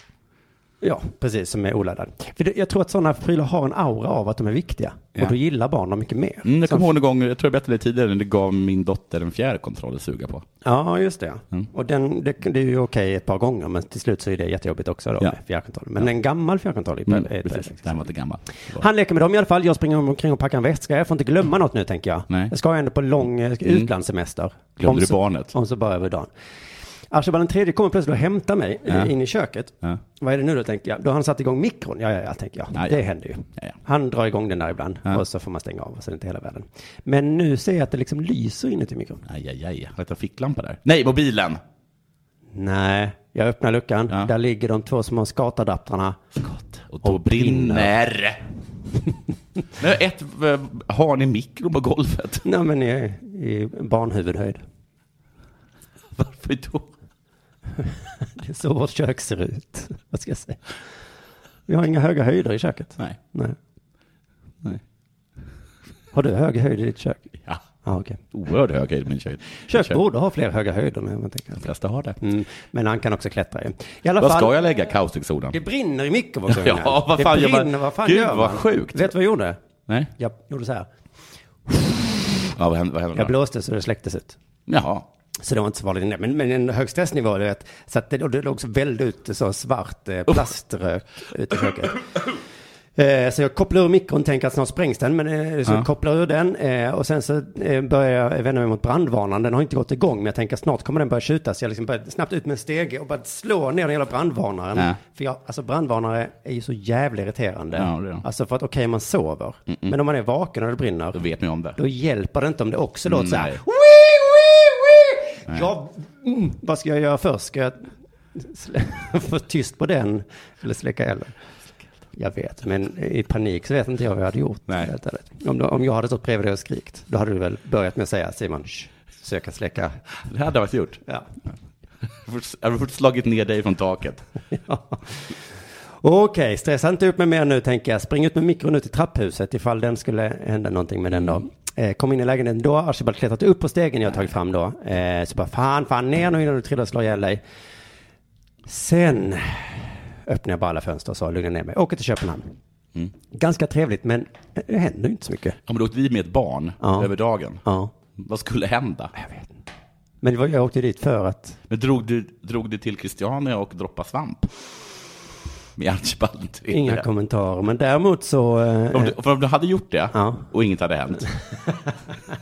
ja, precis, som är oladdad. För det, jag tror att sådana prylar har en aura av att de är viktiga. Ja. Och då gillar barn dem mycket mer. Mm, jag Så- kommer ihåg en gång, jag tror jag berättade det tidigare, när det gav min dotter en fjärrkontroll att suga på. Ja, just det. Mm. Och den, det, det är ju okej ett par gånger, men till slut så är det jättejobbigt också då Ja. med fjärrkontroll. Men en gammal fjärrkontroll är Mm, är- är- precis. Den var inte gammal. Det var- Han leker med dem i alla fall. Jag springer omkring och packar en väska. Jag får inte glömma något nu, tänker jag. Nej. Mm. Jag ska ju ändå på lång eh, utlandssemester. Glömde Om du så- barnet? Om så bara över dagen. Archibald den tredje kommer plötsligt och hämtar mig eh, Ja. in i köket. Ja. Vad är det nu då, tänker jag. Då har han satt igång mikron. Ja, ja, ja, tänker jag. Ja, ja. Det händer ju. Ja, ja. Han drar igång den där ibland Ja. och så får man stänga av och så är det inte hela världen. Men nu ser jag att det liksom lyser inuti mikron. Aj, aj, aj. Har jag en ficklampa där? Nej, mobilen! Nej, jag öppnar luckan. Ja. Där ligger de två små skatadaptrarna. Och då brinner. Nej, ett, eh, har ni mikro på golvet? Nej, men i, i barnhuvudhöjd. Varför då? Det är så vårt kök ser ut. Vad ska jag säga? Vi har inga höga höjder i köket. Nej. Nej. Nej. Har du hög höjd i ditt kök? Ja. Ja, okej. Oerhört hög höjd i min kök. Kök Kök. borde ha fler höga höjder, men jag tänker. De flesta har det. Mm. Men han kan också klättra i. I alla Vad fall, ska jag lägga? Kaustiksodan? det brinner i mikrovågsugnen. Ja, vad fan det gör man? brinner, vad fan Gud, gör man? vad sjukt. Vet du vad jag gjorde? Nej? Jag gjorde så här. Ja, vad händer, vad händer Jag då? blåste så det släcktes ut. Jaha. Så det var inte så farligt. Men, men en hög stressnivå, du vet. Så att det, och det låg så väldigt ut så svart eh, Oh. plaströk ute i köket. Eh, så jag kopplar ur mikron, tänker att snart sprängs den. Men eh, så Ja. kopplar jag ur den eh, och sen så eh, börjar jag vända mig mot brandvarnaren. Den har inte gått igång, men jag tänker att snart kommer den börja tjuta. Så jag liksom börjar snabbt ut med en stege och bara slå ner den hela brandvarnaren. Ja. För jag, alltså brandvarnare är ju så jävla irriterande. Ja, det är de. Alltså för att okej, man sover. Men om man är vaken och det brinner. Då vet ni om det. Då hjälper det inte om det också låter så här. Nej. Wee, wee, wee. Jag, mm, vad ska jag göra först? Ska jag slä- få tyst på den eller släcka elden? Jag vet, men i panik så vet inte jag vad jag hade gjort. Nej. Helt ärligt. Om, du- om jag hade stått bredvid dig och skrikt, då hade du väl börjat med att säga Simon, shh, så jag kan släcka. Det hade jag faktiskt gjort. Ja. Jag hade fått slagit ner dig från taket. Ja. Okej, stressa inte upp mig mer nu tänker jag. Spring ut med mikron ut i trapphuset ifall den skulle hända någonting med den då. Eh, kom in i lägenheten, då har Archibald klättrat upp på stegen jag har tagit fram då. Eh, så bara fan, fan ner nu innan du trillar och slår ihjäl dig. Sen öppnade jag bara alla fönster och sa lugna ner mig. Åker till Köpenhamn. Ganska trevligt men det händer ju inte så mycket. Ja, men då åkte vi med ett barn Ja. över dagen. Ja, Vad skulle hända? jag vet inte. Men det var, jag åkte dit för att Men drog du, drog du till Christiania och droppade svamp? med Archibald. inte. Inga kommentarer, men däremot så... eh, Om du, för om du hade gjort det och inget hade hänt.